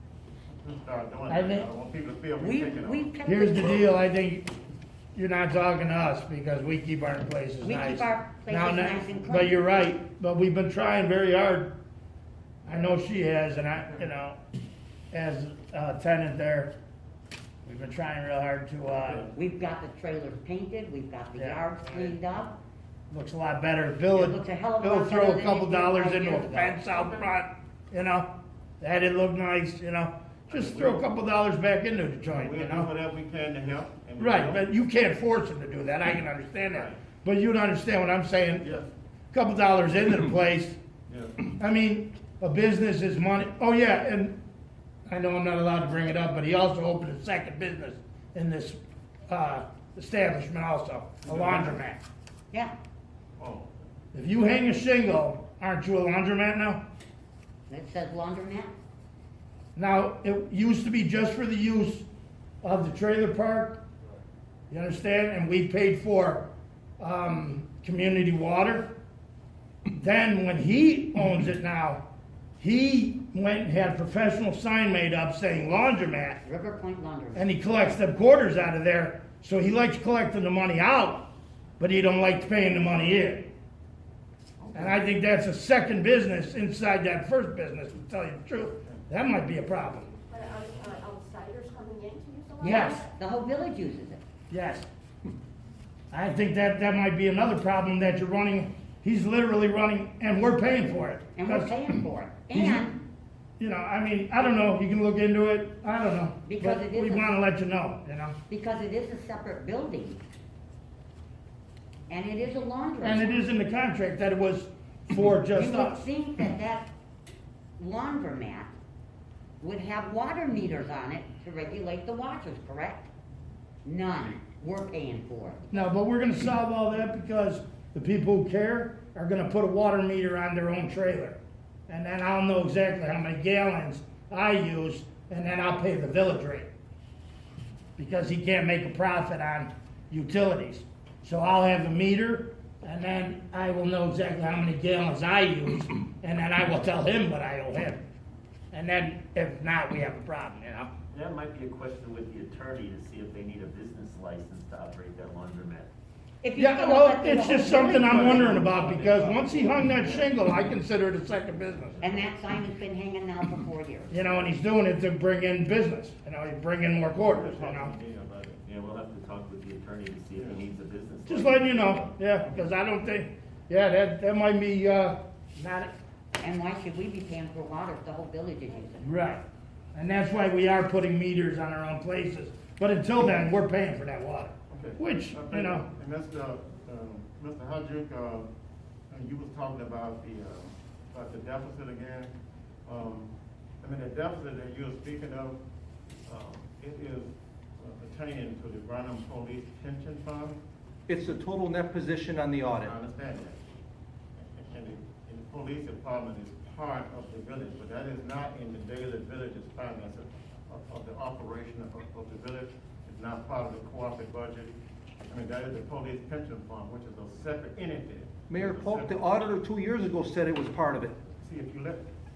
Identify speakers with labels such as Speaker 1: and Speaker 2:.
Speaker 1: start doing
Speaker 2: I
Speaker 1: that, I
Speaker 2: think-
Speaker 1: don't want people to feel
Speaker 3: We,
Speaker 1: we're picking on.
Speaker 3: we.
Speaker 1: them.
Speaker 3: pick-
Speaker 2: Here's the deal, I think you're not talking to us because we keep our places
Speaker 3: We keep
Speaker 2: nice.
Speaker 3: our places
Speaker 2: Now, na-
Speaker 3: nice and
Speaker 2: But
Speaker 3: clean.
Speaker 2: you're right, but we've been trying very hard. I know she has and I, you know, as a tenant there, we've been trying real hard to, uh,
Speaker 3: We've got the trailers painted, we've got the
Speaker 2: Yeah.
Speaker 3: yards cleaned up.
Speaker 2: looks a lot better. Bill,
Speaker 3: It looks a hell of a
Speaker 2: Bill
Speaker 3: lot
Speaker 2: throw
Speaker 3: better
Speaker 2: a
Speaker 3: than
Speaker 2: couple
Speaker 3: it did
Speaker 2: dollars
Speaker 3: five
Speaker 2: into
Speaker 3: years
Speaker 2: a
Speaker 3: ago.
Speaker 2: fence out front, you know? That it looked nice, you know? Just throw a couple dollars back into the joint,
Speaker 1: We'll
Speaker 2: you
Speaker 1: do
Speaker 2: know?
Speaker 1: whatever we can to help. and we
Speaker 2: Right,
Speaker 1: will.
Speaker 2: but you can't force them to do that, I can understand that.
Speaker 1: Right.
Speaker 2: But you don't understand what I'm saying?
Speaker 1: Yes,
Speaker 2: A Couple dollars into the place,
Speaker 1: yes.
Speaker 2: I mean, a business is money, oh yeah, and I know I'm not allowed to bring it up, but he also opened a second business in this, uh, establishment also, a laundromat.
Speaker 3: Yeah,
Speaker 1: Oh,
Speaker 2: If you hang a shingle, aren't you a laundromat now?
Speaker 3: it says laundromat.
Speaker 2: Now, it used to be just for the use of the trailer park, you understand, and we paid for, um, community water. Then when he owns it now, he went and had a professional sign made up saying laundromat,
Speaker 3: River Point Laundromat.
Speaker 2: and he collects them quarters out of there, so he likes collecting the money out, but he don't like paying the money in. And I think that's a second business inside that first business, to tell you the truth, that might be a problem,
Speaker 4: But are, are outsiders coming in to use the library?
Speaker 2: yes.
Speaker 3: The whole village uses it.
Speaker 2: Yes. I think that, that might be another problem that you're running, he's literally running, and we're paying for it.
Speaker 3: And we're
Speaker 2: 'Cause,
Speaker 3: paying for it.
Speaker 2: He's-
Speaker 3: And
Speaker 2: You know, I mean, I don't know, you can look into it, I don't know.
Speaker 3: Because
Speaker 2: But
Speaker 3: it
Speaker 2: We
Speaker 3: isn't-
Speaker 2: wanna let you know, you know,
Speaker 3: because it is a separate building. And it is a laundromat.
Speaker 2: and it is in the contract that it was for just
Speaker 3: You would
Speaker 2: us.
Speaker 3: think that that laundromat would have water meters on it to regulate the washers, correct? None, we're paying for it.
Speaker 2: No, but we're gonna solve all that because the people who care are gonna put a water meter on their own trailer. And then I'll know exactly how many gallons I use, and then I'll pay the village rate. Because he can't make a profit on utilities. So I'll have a meter, and then I will know exactly how many gallons I use, and then I will tell him what I owe him. And then if not, we have a problem, you know?
Speaker 5: That might be a question with the attorney to see if they need a business license to operate that laundromat.
Speaker 3: If you're
Speaker 2: Yeah,
Speaker 3: gonna
Speaker 2: well,
Speaker 3: let them
Speaker 2: it's
Speaker 3: hold
Speaker 2: just something I'm
Speaker 5: building.
Speaker 2: wondering about, because once he hung that shingle, I consider it a second business.
Speaker 3: And that sign has been hanging now for four years.
Speaker 2: You know, and he's doing it to bring in business, you know, he's bringing more quarters, you know?
Speaker 1: yeah, but
Speaker 5: Yeah, we'll have to talk with the attorney to see if he needs a business license.
Speaker 2: Just letting you know, yeah, because I don't think, yeah, that, that might be, uh, not,
Speaker 3: And why should we be paying for water if the whole village is using
Speaker 2: right. And that's why we are putting meters on our own places, but until then, we're paying for that water,
Speaker 1: Okay.
Speaker 2: which,
Speaker 1: Okay,
Speaker 2: you know,
Speaker 1: And Mr. um, Mr. Hudrick, uh, uh, you was talking about the, uh, about the deficit again. Um, I mean, the deficit that you were speaking of, um, it is uh, pertaining to the Burnham Police Pension Fund.
Speaker 6: It's the total net position on the
Speaker 1: I
Speaker 6: audit.
Speaker 1: understand that. And the, and the police department is part of the village, but that is not in the daily village's finances of, of the operation of, of the village. It's not part of the cooperative budget. I mean, that is the police pension fund, which is a separate entity.
Speaker 6: Mayor
Speaker 1: It's a
Speaker 6: Polk, the
Speaker 1: separate-
Speaker 6: auditor two years ago said it was part of it.
Speaker 1: See, if you let.